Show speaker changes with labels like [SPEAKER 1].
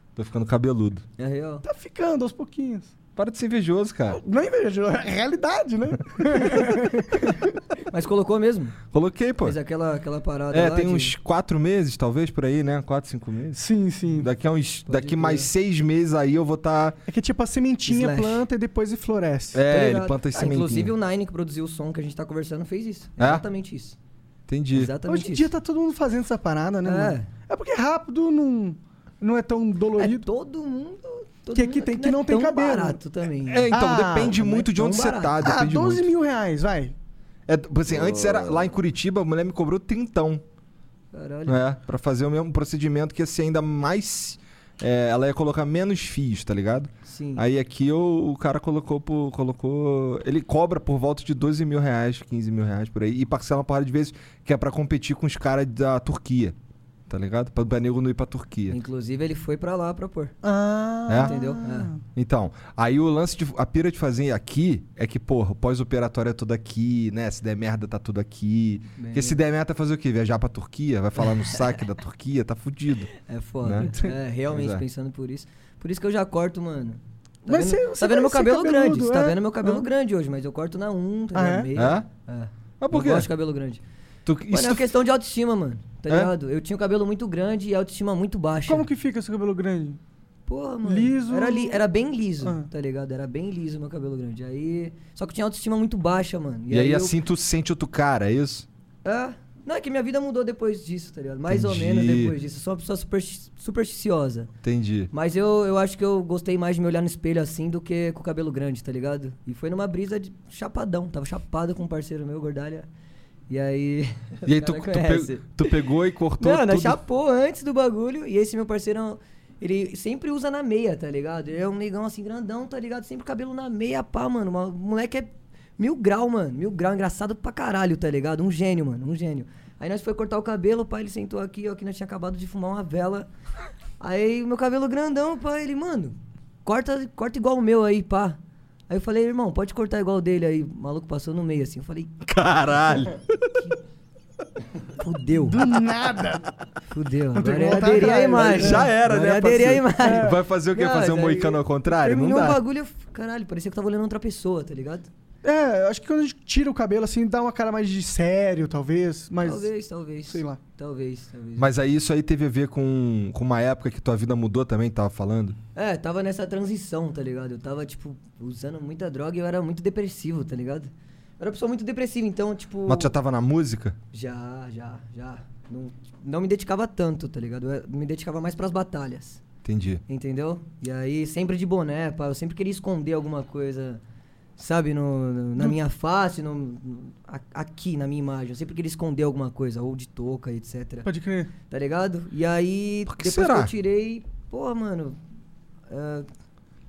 [SPEAKER 1] Tô ficando cabeludo.
[SPEAKER 2] é real.
[SPEAKER 3] Tá ficando aos pouquinhos.
[SPEAKER 1] Para de ser invejoso, cara.
[SPEAKER 3] Não é inveja, é realidade, né?
[SPEAKER 2] Mas colocou mesmo?
[SPEAKER 1] Coloquei, pô.
[SPEAKER 2] Fez aquela, aquela parada
[SPEAKER 1] É,
[SPEAKER 2] lá
[SPEAKER 1] tem
[SPEAKER 2] de-
[SPEAKER 1] uns quatro meses, talvez, por aí, né? Quatro, cinco meses.
[SPEAKER 3] Sim, sim.
[SPEAKER 1] Daqui, a uns,
[SPEAKER 2] Pode
[SPEAKER 1] daqui
[SPEAKER 2] crer.
[SPEAKER 1] mais seis meses aí eu vou tá, estar.
[SPEAKER 3] É que tipo a sementinha
[SPEAKER 2] Slash.
[SPEAKER 3] planta e depois floresce.
[SPEAKER 2] Tá
[SPEAKER 1] É, ele
[SPEAKER 2] ligado?
[SPEAKER 1] planta as
[SPEAKER 2] ah, Inclusive
[SPEAKER 1] sementinhas.
[SPEAKER 2] o Nine que produziu o som que a gente tá conversando fez isso.
[SPEAKER 1] É?
[SPEAKER 2] Exatamente isso.
[SPEAKER 1] Entendi.
[SPEAKER 2] Exatamente
[SPEAKER 3] Hoje em
[SPEAKER 2] isso.
[SPEAKER 3] dia tá todo mundo fazendo essa parada, né? mano?
[SPEAKER 2] É.
[SPEAKER 3] É porque rápido não, não é tão
[SPEAKER 2] É
[SPEAKER 3] dolorido.
[SPEAKER 2] todo mundo. Todo
[SPEAKER 3] Que aqui
[SPEAKER 2] mundo
[SPEAKER 3] tem
[SPEAKER 2] aqui
[SPEAKER 3] que não tem
[SPEAKER 2] tão
[SPEAKER 3] cabelo.
[SPEAKER 2] barato também.
[SPEAKER 1] É, então,
[SPEAKER 3] Ah,
[SPEAKER 1] depende
[SPEAKER 2] mas
[SPEAKER 1] muito de
[SPEAKER 2] tão
[SPEAKER 1] onde você tá.
[SPEAKER 2] barato.
[SPEAKER 3] ah,
[SPEAKER 1] Depende
[SPEAKER 3] 12
[SPEAKER 1] muito.
[SPEAKER 3] mil reais, vai.
[SPEAKER 1] É, tipo assim, antes era lá em Curitiba, a mulher me cobrou trintão.
[SPEAKER 2] Caralho.
[SPEAKER 1] É, pra fazer o mesmo procedimento que ia ser ainda mais. é, ela ia colocar menos fios, tá ligado?
[SPEAKER 2] Sim.
[SPEAKER 1] Aí aqui o, o cara colocou por, colocou. Ele cobra por volta de 12 mil reais, 15 mil reais por aí. E parcela uma parada de vezes, que é pra competir com os caras da Turquia. Tá ligado? Pra, pra nego não ir pra Turquia.
[SPEAKER 2] Inclusive ele foi pra lá pra pôr.
[SPEAKER 3] Ah,
[SPEAKER 1] É?
[SPEAKER 2] Entendeu? É.
[SPEAKER 1] Então, aí o lance de. A pira de fazer aqui é que, porra, o pós-operatório é tudo aqui, né? Se der merda, tá tudo aqui.
[SPEAKER 2] Bem,
[SPEAKER 1] Porque se der merda, fazer o quê? Viajar pra Turquia? Vai falar no saque da Turquia? Tá fudido.
[SPEAKER 2] É foda.
[SPEAKER 1] Né?
[SPEAKER 2] É, realmente
[SPEAKER 1] Pois é.
[SPEAKER 2] pensando por isso. Por isso que eu já corto, mano. Tá
[SPEAKER 3] Mas
[SPEAKER 2] vendo,
[SPEAKER 3] você- você
[SPEAKER 2] tá vendo
[SPEAKER 3] vai
[SPEAKER 2] meu
[SPEAKER 3] ser
[SPEAKER 2] cabelo
[SPEAKER 3] cabeludo,
[SPEAKER 2] grande? Você tá
[SPEAKER 3] é?
[SPEAKER 2] vendo meu cabelo
[SPEAKER 3] Ah.
[SPEAKER 2] grande hoje, mas eu corto na 1, tá
[SPEAKER 3] Ah,
[SPEAKER 2] ligado?
[SPEAKER 3] é?
[SPEAKER 2] Meio.
[SPEAKER 1] É?
[SPEAKER 2] É.
[SPEAKER 1] Mas por
[SPEAKER 2] eu
[SPEAKER 1] quê?
[SPEAKER 2] gosto de cabelo grande.
[SPEAKER 1] Tu,
[SPEAKER 2] Mano,
[SPEAKER 1] isso
[SPEAKER 2] é
[SPEAKER 1] tu
[SPEAKER 2] uma questão de autoestima, mano. Tá
[SPEAKER 1] É?
[SPEAKER 2] ligado? Eu tinha o cabelo muito grande e a autoestima muito baixa.
[SPEAKER 3] como que fica seu cabelo grande?
[SPEAKER 2] Porra, mano.
[SPEAKER 3] Liso?
[SPEAKER 2] Era, li- era bem liso,
[SPEAKER 3] Ah.
[SPEAKER 2] tá ligado? Era bem liso meu cabelo grande. Aí. Só que tinha autoestima muito baixa, mano.
[SPEAKER 1] E, aí,
[SPEAKER 2] eu-
[SPEAKER 1] assim tu sente outro cara, é isso?
[SPEAKER 2] É. Não, é que minha vida mudou depois disso, tá ligado? Mais ou
[SPEAKER 1] Entendi.
[SPEAKER 2] menos depois disso. Eu sou uma pessoa supersti- supersticiosa.
[SPEAKER 1] Entendi.
[SPEAKER 2] Mas eu, eu acho que eu gostei mais de me olhar no espelho assim do que com o cabelo grande, tá ligado? E foi numa brisa de chapadão. Tava chapado com um parceiro meu, Gordalha. E aí.
[SPEAKER 1] E aí
[SPEAKER 2] o
[SPEAKER 1] tu,
[SPEAKER 2] cara
[SPEAKER 1] tu,
[SPEAKER 2] conhece.
[SPEAKER 1] pe- tu pegou e cortou
[SPEAKER 2] Não, é nós
[SPEAKER 1] tudo.
[SPEAKER 2] chapou antes do bagulho. E esse meu parceirão, ele sempre usa na meia, tá ligado? Ele é um negão assim, grandão, tá ligado? Sempre cabelo na meia, pá, mano. Uma- O moleque é mil grau, mano. Mil grau, engraçado pra caralho, tá ligado? Um gênio, mano, um gênio. Aí nós foi cortar o cabelo, pai, ele sentou aqui, ó, que nós tinha acabado de fumar uma vela. Aí o meu cabelo grandão, pai, ele, mano, corta, corta igual o meu aí, pá. Aí eu falei, irmão, pode cortar igual o dele aí. O maluco passou no meio assim. Eu falei,
[SPEAKER 1] Caralho.
[SPEAKER 2] fudeu.
[SPEAKER 3] Do nada.
[SPEAKER 2] Fudeu,
[SPEAKER 3] Não tem
[SPEAKER 2] agora eu
[SPEAKER 3] como voltar
[SPEAKER 2] aderi
[SPEAKER 3] atrás,
[SPEAKER 2] à
[SPEAKER 3] né? É.
[SPEAKER 2] imagem.
[SPEAKER 1] Já era,
[SPEAKER 2] agora
[SPEAKER 1] né,
[SPEAKER 2] Eu aderi à
[SPEAKER 1] parceiro?
[SPEAKER 2] imagem.
[SPEAKER 1] Vai fazer o quê?
[SPEAKER 2] Não,
[SPEAKER 1] fazer um
[SPEAKER 2] daí-
[SPEAKER 1] moicano ao contrário? Não
[SPEAKER 2] Terminou o
[SPEAKER 1] dá.
[SPEAKER 2] um bagulho, eu f- caralho, parecia que eu tava olhando outra pessoa, tá ligado?
[SPEAKER 3] É, eu acho que quando a gente tira o cabelo assim, dá uma cara mais de sério, talvez. Mas.
[SPEAKER 2] talvez, talvez.
[SPEAKER 3] sei lá.
[SPEAKER 2] Talvez, talvez.
[SPEAKER 1] Mas aí isso aí teve a ver com, com uma época que tua vida mudou também, tava falando?
[SPEAKER 2] É, tava nessa transição, tá ligado? Eu tava, tipo, usando muita droga e eu era muito depressivo, tá ligado? Eu era uma pessoa muito depressiva, então, tipo.
[SPEAKER 1] Mas tu já tava na música?
[SPEAKER 2] Já, já, já. Não, não me dedicava tanto, tá ligado? Eu me dedicava mais pras batalhas.
[SPEAKER 1] Entendi.
[SPEAKER 2] Entendeu? E aí, sempre de boné, pá. Eu sempre queria esconder alguma coisa, sabe, no, no- na minha face, no, no- a- aqui na minha imagem. Eu sempre queria esconder alguma coisa, ou de touca, etc.
[SPEAKER 3] Pode crer.
[SPEAKER 2] Tá ligado? E aí,
[SPEAKER 1] Por que
[SPEAKER 2] depois
[SPEAKER 1] será?
[SPEAKER 2] que eu tirei, porra, mano. é, tá